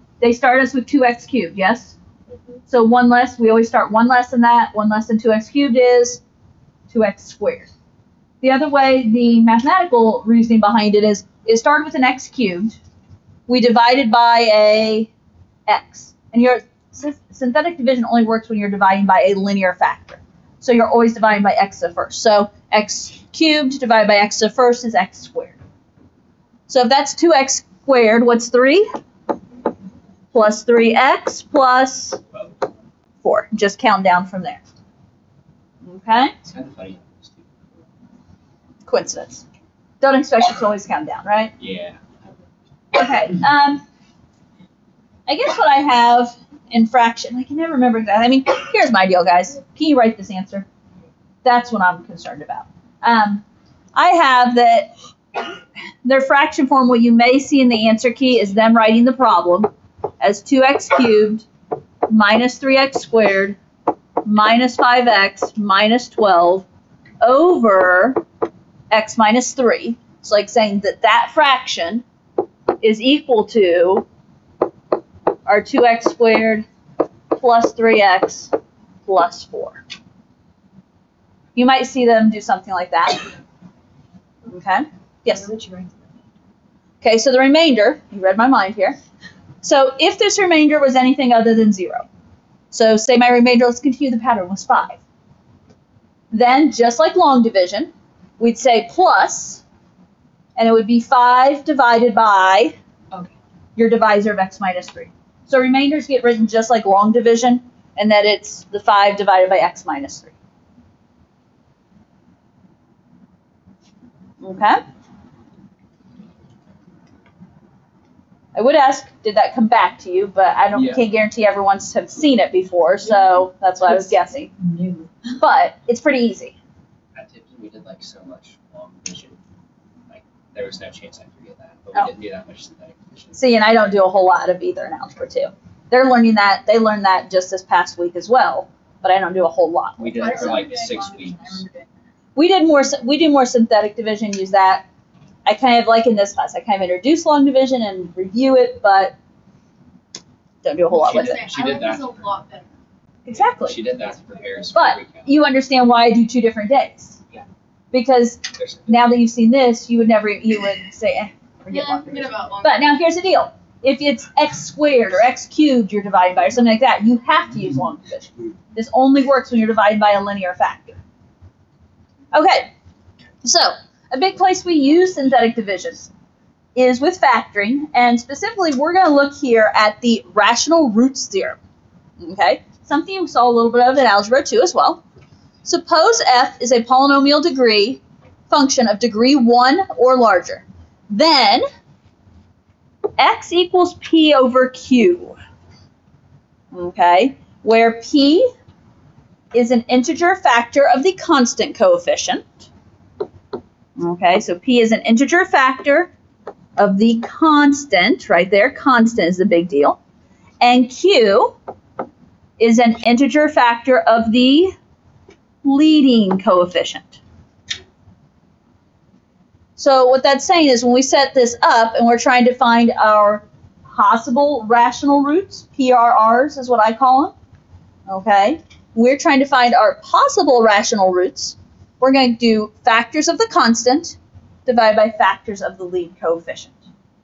they start us with 2x cubed, yes? Mm-hmm. So one less, we always start one less than that. One less than 2x cubed is 2x squared. The other way, the mathematical reasoning behind it is, it started with an x cubed. We divided by a x. And your synthetic division only works when you're dividing by a linear factor. So you're always dividing by x to the first. So x cubed divided by x to the first is x squared. So if that's 2x squared, what's 3? Plus 3x plus 4. Just count down from there. Okay? It's kind of funny. how those two- Coincidence. Don't expect it to always count down, right? Yeah. Okay. Um, I guess what I have in fraction, I can never remember exactly. I mean, here's my deal, guys. Can you write this answer? That's what I'm concerned about. Um, I have that their fraction form, what you may see in the answer key is them writing the problem as 2x cubed minus 3x squared minus 5x minus 12 over x minus 3. It's like saying that that fraction is equal to our 2x squared plus 3x plus 4. You might see them do something like that. Okay? Yes? Where would you rank them? Okay, so the remainder, you read my mind here. So if this remainder was anything other than 0, so say my remainder, let's continue the pattern, was 5. Then, just like long division, we'd say plus, and it would be 5 divided by Okay. your divisor of x minus 3. So remainders get written just like long division, and that it's the 5 divided by x minus 3. Okay? I would ask, did that come back to you? But I don't Yeah. can't guarantee everyone's have seen it before, so that's what I was guessing. New. But it's pretty easy. At Tipton, we did like so much long division. Like, there was no chance I'd forget that. But we Oh. didn't do that much synthetic division. See, and I don't do a whole lot of either in algebra two. They're learning that. They learned that just this past week as well, but I don't do a whole lot. We did it for like six long division. I weeks. We did more. We do more synthetic division. Use that. I kind of like in this class. I kind of introduce long division and review it, but don't do a whole lot She with did- it. she did like this that. a lot better. Exactly. She did that to prepare us But for. You understand why I do two different days? Yeah. Because now that you've seen this, you would never. You would say, eh, forget Yeah, long forget division. about long. But now here's the deal. If it's x squared or x cubed you're dividing by or something like that, you have to use long division. This only works when you're dividing by a linear factor. Okay, so a big place we use synthetic division is with factoring, and specifically we're going to look here at the rational roots theorem. Okay, something you saw a little bit of in algebra 2 as well. Suppose f is a polynomial degree function of degree 1 or larger. Then x equals p over q. Okay, where p is an integer factor of the constant coefficient. Okay, so p is an integer factor of the constant, right there, constant is the big deal. And q is an integer factor of the leading coefficient. So what that's saying is when we set this up and we're trying to find our possible rational roots, PRRs is what I call them, okay? We're trying to find our possible rational roots. We're going to do factors of the constant divided by factors of the lead coefficient.